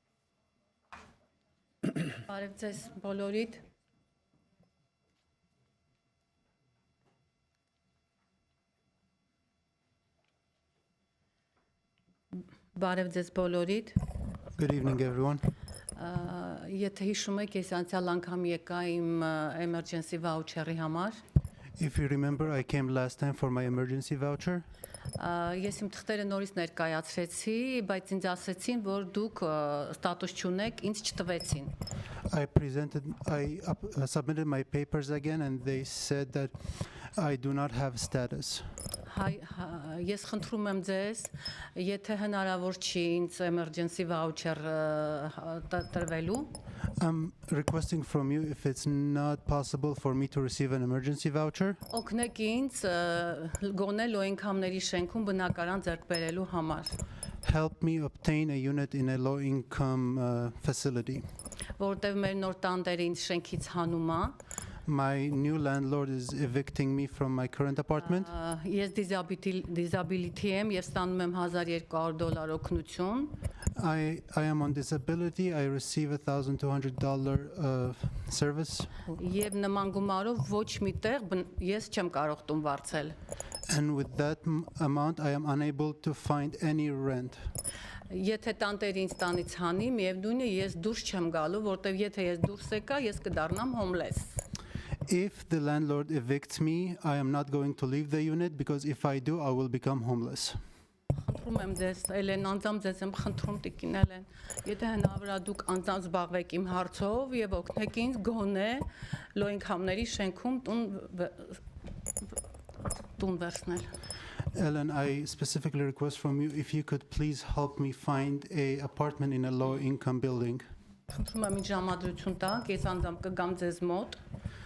Բարև ձեզ բոլորիդ։ Բարև ձեզ բոլորիդ։ Good evening, everyone. Ա, Եթե հիշում եք, ես անցյալ անգամ եկա իմ ա, emergency voucher-ի համար։ If you remember, I came last time for my emergency voucher. Ա, Ես իմ թղթերը նորից ներկայացրեցի, բայց ինձ ասացին, որ դուք ա, ստատուս չունեք, ինձ չտվեցին։ I presented, I up, uh, submitted my papers again, and they said that I do not have status. Հայ հա- ես խնդրում եմ ձեզ, եթե հնարավոր չի ինձ emergency voucher ը, հա- տ- տրվելու, I'm requesting from you if it's not possible for me to receive an emergency voucher. օգնեք ինձ ը, գոնե լոյնքամների շենքում բնակարան ձեռք բերելու համար, Help me obtain a unit in a low-income uh, facility. որտեղ մեր նոր տանտերը ինձ շենքից հանում է։ My new landlord is evicting me from my current apartment. Ա, Ես disability disability եմ եւ ստանում եմ 1200 դոլար օգնություն։ I I am on disability. I receive a thousand two hundred dollar uh, service. Եվ նման գումարով ոչ միտեղ բն- ես չեմ կարող տուն վարձել։ And with that m- amount, I am unable to find any rent. Եթե տանտերը ինձ տանից հանի, միևնույնն է ես դուրս չեմ գալու, որտեվ եթե ես դուրս եկա, ես կդառնամ հոմլես։ If the landlord evicts me, I am not going to leave the unit because if I do, I will become homeless. Խնդրում եմ ձեզ, Էլեն, անձամ ձեզ եմ խնդրում տիկին Էլեն, եթե հնարավոր է դուք անձամ զբաղվեք իմ հարցով եւ օգնեք ինձ գոնե լոյնքամների շենքում տուն վ- վ- տուն վերցնել։ Ellen, I specifically request from you if you could please help me find a apartment in a low income building. Խնդրում եմ ինձ ժամադրություն տաք, ես անձամ կգամ ձեզ մոտ։